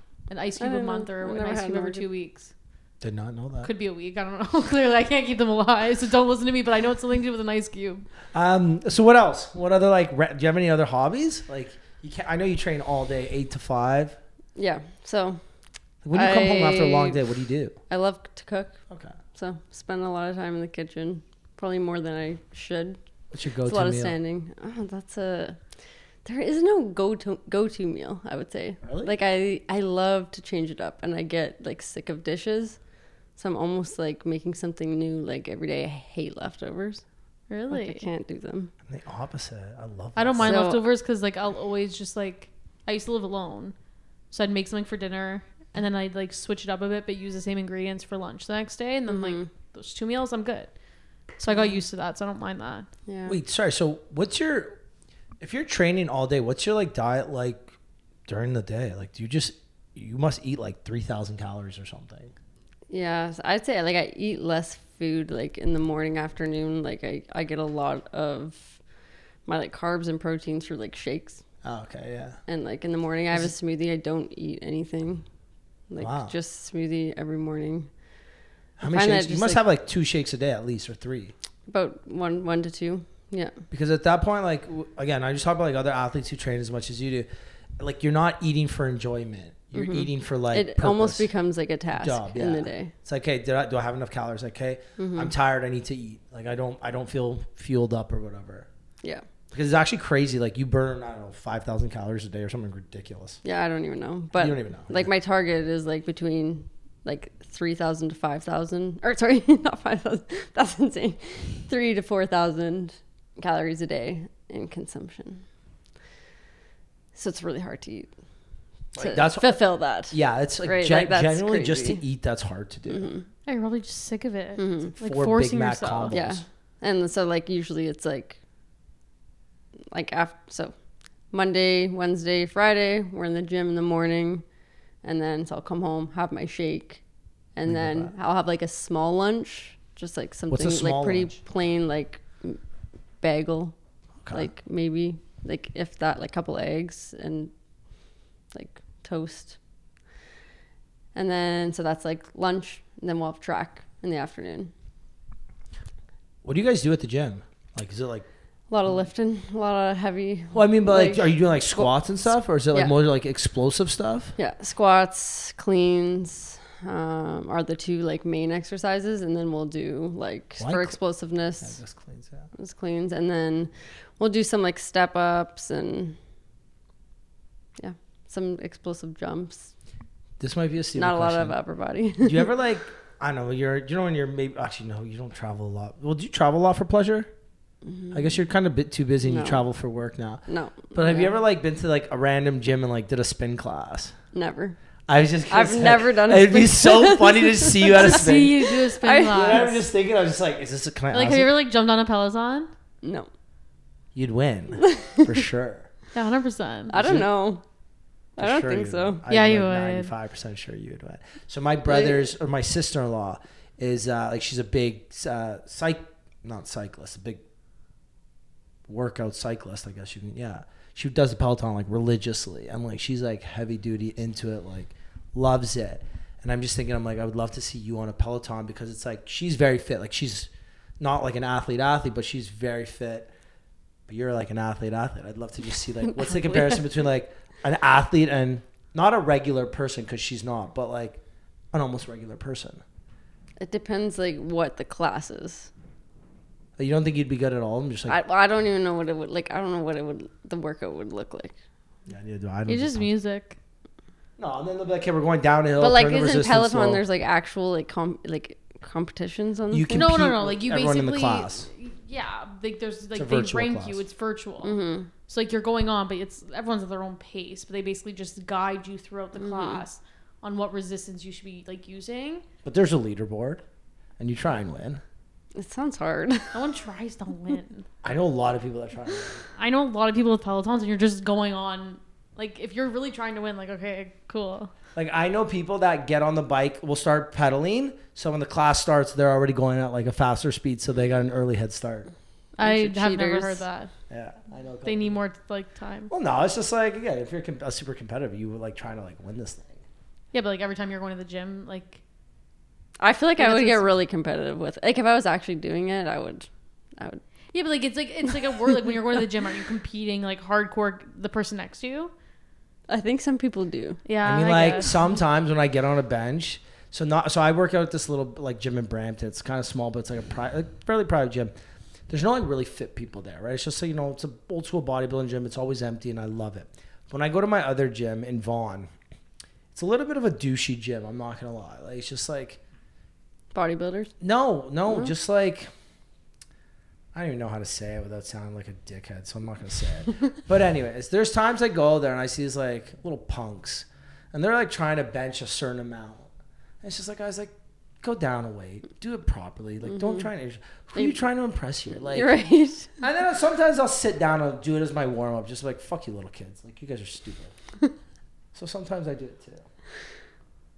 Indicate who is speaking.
Speaker 1: An ice
Speaker 2: I
Speaker 1: cube a
Speaker 2: don't know.
Speaker 1: month or
Speaker 2: I've
Speaker 1: an
Speaker 2: never
Speaker 1: ice
Speaker 2: had
Speaker 1: cube
Speaker 2: an
Speaker 1: every
Speaker 2: orchid.
Speaker 1: two weeks.
Speaker 3: Did not know that.
Speaker 1: Could be a week. I don't know. Clearly, I can't keep them alive, so don't listen to me. But I know it's something to do with an ice cube.
Speaker 3: Um. So what else? What other like? Re- do you have any other hobbies? Like you can not I know you train all day, eight to five.
Speaker 2: yeah. So
Speaker 3: When you come home after a long
Speaker 2: I-
Speaker 3: day, what do you do?
Speaker 2: I love to cook,
Speaker 3: Okay.
Speaker 2: so spend a lot of time in the kitchen, probably more than I should.
Speaker 3: What's your go-to
Speaker 2: It's a lot
Speaker 3: meal?
Speaker 2: of standing. Oh, that's a. There is no go to go to meal. I would say.
Speaker 3: Really?
Speaker 2: Like I I love to change it up, and I get like sick of dishes, so I'm almost like making something new like every day. I hate leftovers. Like, I
Speaker 1: Really?
Speaker 2: can't do them.
Speaker 3: I'm the opposite. I love.
Speaker 1: I don't mind
Speaker 2: So-
Speaker 1: leftovers because like I'll always just like I used to live alone, so I'd make something for dinner and then I'd like switch it up a bit but use the same ingredients for lunch the next day and then like
Speaker 3: Mm-hmm.
Speaker 1: those two meals I'm good. So I got used to that, so I don't mind that.
Speaker 2: Yeah.
Speaker 3: Wait, sorry. So, what's your if you're training all day? What's your like diet like during the day? Like, do you just you must eat like three thousand calories or something?
Speaker 2: Yeah, so I'd say like I eat less food like in the morning, afternoon. Like I I get a lot of my like carbs and proteins through like shakes.
Speaker 3: Oh, okay, yeah.
Speaker 2: And like in the morning, I have a smoothie. I don't eat anything. Like
Speaker 3: Wow.
Speaker 2: just smoothie every morning.
Speaker 3: How many
Speaker 2: find that
Speaker 3: shakes? You
Speaker 2: just,
Speaker 3: must
Speaker 2: like-
Speaker 3: have like two shakes a day at least, or three.
Speaker 2: About one one to two. Yeah.
Speaker 3: Because at that point, like w- again, I just talk about like other athletes who train as much as you do. Like, you're not eating for enjoyment. You're eating for like
Speaker 2: Mm-hmm. it almost
Speaker 3: purpose.
Speaker 2: becomes like a task
Speaker 3: Job,
Speaker 2: in
Speaker 3: yeah.
Speaker 2: the day. Mm-hmm.
Speaker 3: It's like, hey, did I, do I have enough calories? Like, hey, I'm tired. I need to eat. Like, I don't, I don't feel fueled up or whatever.
Speaker 2: Yeah.
Speaker 3: Because it's actually crazy. Like, you burn, I don't know, five thousand calories a day or something ridiculous.
Speaker 2: Yeah, I don't even know. But
Speaker 3: don't even know,
Speaker 2: Like
Speaker 3: yeah.
Speaker 2: my target is like between like three thousand to five thousand, or sorry, not five thousand. That's insane. Three to four thousand calories a day in consumption. So it's really hard to eat. To
Speaker 3: Like, that's-
Speaker 2: fulfill that.
Speaker 3: Yeah, it's like,
Speaker 2: Right,
Speaker 3: gen-
Speaker 2: like, that's
Speaker 3: generally just to
Speaker 2: crazy. Mm-hmm.
Speaker 3: eat that's hard to do.
Speaker 1: Yeah, You're probably just sick of it. Like
Speaker 3: Four Big
Speaker 1: forcing
Speaker 3: Mac
Speaker 1: yourself.
Speaker 3: combos.
Speaker 2: Yeah. And so like usually it's like like after so Monday, Wednesday, Friday, we're in the gym in the morning and then so I'll come home, have my shake, and then I'll have like a small lunch, just like
Speaker 3: a
Speaker 2: something
Speaker 3: small
Speaker 2: like pretty
Speaker 3: lunch?
Speaker 2: plain like m- bagel,
Speaker 3: Okay.
Speaker 2: like maybe like if that like couple eggs and like toast. And then so that's like lunch, and then we'll have track in the afternoon.
Speaker 3: What do you guys do at the gym? Like, is it like
Speaker 2: A lot of lifting, a lot of heavy.
Speaker 3: Well, I mean, but like,
Speaker 2: Like-
Speaker 3: are you doing like squats and stuff, or is it like
Speaker 2: Yeah.
Speaker 3: more like explosive stuff?
Speaker 2: Yeah, squats, cleans um, are the two like main exercises, and then we'll do like
Speaker 3: Why
Speaker 2: for
Speaker 3: cl-
Speaker 2: explosiveness,
Speaker 3: just cleans out.
Speaker 2: is cleans, and then we'll do some like step ups and yeah, some explosive jumps.
Speaker 3: This might be a stupid
Speaker 2: Not a lot
Speaker 3: question.
Speaker 2: of uh, upper body.
Speaker 3: Do you ever like? I don't know. You're. You know when you're maybe. Actually, no. You don't travel a lot. Well, do you travel a lot for pleasure? I guess you're kind of a bit too busy and you
Speaker 2: Mm-hmm. No.
Speaker 3: travel for work now.
Speaker 2: no,
Speaker 3: But have you
Speaker 2: Yeah.
Speaker 3: ever like been to like a random gym and like did a spin class?
Speaker 2: never.
Speaker 3: I was just. gonna
Speaker 2: I've
Speaker 3: say,
Speaker 2: never done a
Speaker 3: It'd be
Speaker 2: spin
Speaker 3: so
Speaker 2: class.
Speaker 3: funny to see you at a
Speaker 1: to
Speaker 3: spin.
Speaker 1: see you do a spin
Speaker 2: I-
Speaker 3: I was
Speaker 1: class.
Speaker 3: just thinking. I was just like, is this a kind of
Speaker 1: Like, have you ever like jumped on a Peloton?
Speaker 2: No,
Speaker 3: You'd win for sure.
Speaker 1: Yeah, hundred percent.
Speaker 2: I
Speaker 3: Is
Speaker 2: don't
Speaker 3: it-
Speaker 2: know. I
Speaker 3: For
Speaker 2: don't
Speaker 3: sure
Speaker 2: think
Speaker 3: you
Speaker 2: so.
Speaker 1: Yeah, you would.
Speaker 3: Ninety-five percent sure you would. win. So my brother's or my sister-in-law is uh, like she's a big uh, cyc, not cyclist, a big workout cyclist. I guess you can. Yeah, she does the peloton like religiously. I'm like she's like heavy duty into it, like loves it. And I'm just thinking, I'm like, I would love to see you on a peloton because it's like she's very fit. Like she's not like an athlete athlete, but she's very fit. But you're like an athlete athlete. I'd love to just see like what's the comparison between like an athlete and not a regular person because she's not, but like an almost regular person.
Speaker 2: It depends like what the class is.
Speaker 3: Like, you don't think you'd be good at all? I'm just like,
Speaker 2: I, I don't even know what it would like. I don't know what it would the workout would look like.
Speaker 3: yeah, neither do I. I don't
Speaker 1: You're
Speaker 3: do
Speaker 1: just
Speaker 3: pump-
Speaker 1: music.
Speaker 3: No, and then they'll be like, okay, we're going downhill.
Speaker 2: But like,
Speaker 3: turn the
Speaker 2: isn't
Speaker 3: resistance
Speaker 2: Peloton?
Speaker 3: slow."
Speaker 2: There's like actual like com- like competitions on.
Speaker 3: You
Speaker 2: the thing?
Speaker 1: No, no,
Speaker 3: compete
Speaker 1: no.
Speaker 3: with
Speaker 1: Like you
Speaker 3: everyone
Speaker 1: basically,
Speaker 3: in the class.
Speaker 1: yeah. Like there's
Speaker 3: a
Speaker 1: like they
Speaker 3: virtual
Speaker 1: rank
Speaker 3: class.
Speaker 1: you. It's virtual. So like you're going on, but it's everyone's at their own pace. But they basically just guide you throughout the class on what resistance you should be like using.
Speaker 3: But there's a leaderboard, and you try and win.
Speaker 2: It sounds hard.
Speaker 1: No one tries to win.
Speaker 3: I know a lot of people that try. And win.
Speaker 1: I know a lot of people with pelotons, and you're just going on. Like if you're really trying to win, like okay, cool.
Speaker 3: Like I know people that get on the bike, will start pedaling. So when the class starts, they're already going at like a faster speed, so they got an early head start.
Speaker 1: I
Speaker 2: Bunch of
Speaker 1: have never
Speaker 2: cheaters.
Speaker 1: heard that.
Speaker 3: Yeah, I know. a
Speaker 1: They
Speaker 3: couple.
Speaker 1: need more like time.
Speaker 3: Well, no, it's just like again, if you're com- a super competitive, you would like trying to like win this thing.
Speaker 1: Yeah, but like every time you're going to the gym, like
Speaker 2: I feel like
Speaker 1: Yeah,
Speaker 2: I would
Speaker 1: that's
Speaker 2: get
Speaker 1: what's-
Speaker 2: really competitive with. Like if I was actually doing it, I would. I would.
Speaker 1: yeah, but like it's like it's like a word. Like when you're going to the gym, are you competing like hardcore the person next to you?
Speaker 2: I think some people do.
Speaker 1: Yeah,
Speaker 3: I mean, like
Speaker 1: guess.
Speaker 3: sometimes when I get on a bench, so not so I work out at this little like gym in Brampton. It's kind of small, but it's like a pri- like, fairly private gym. There's no like really fit people there, right? It's just so you know, it's an old school bodybuilding gym. It's always empty, and I love it. When I go to my other gym in Vaughan, it's a little bit of a douchey gym. I'm not gonna lie. Like it's just like
Speaker 2: Bodybuilders.
Speaker 3: no, no, just like I don't even know how to say it without sounding like a dickhead, so I'm not gonna say it. but anyways, there's times I go there and I see these like little punks, and they're like trying to bench a certain amount. And it's just like I was like, go down a weight, do it properly. Like, don't try and who are you trying to impress here? Like,
Speaker 2: You're right.
Speaker 3: and then sometimes I'll sit down and do it as my warm up, just like fuck you, little kids. Like you guys are stupid. so sometimes I do it too.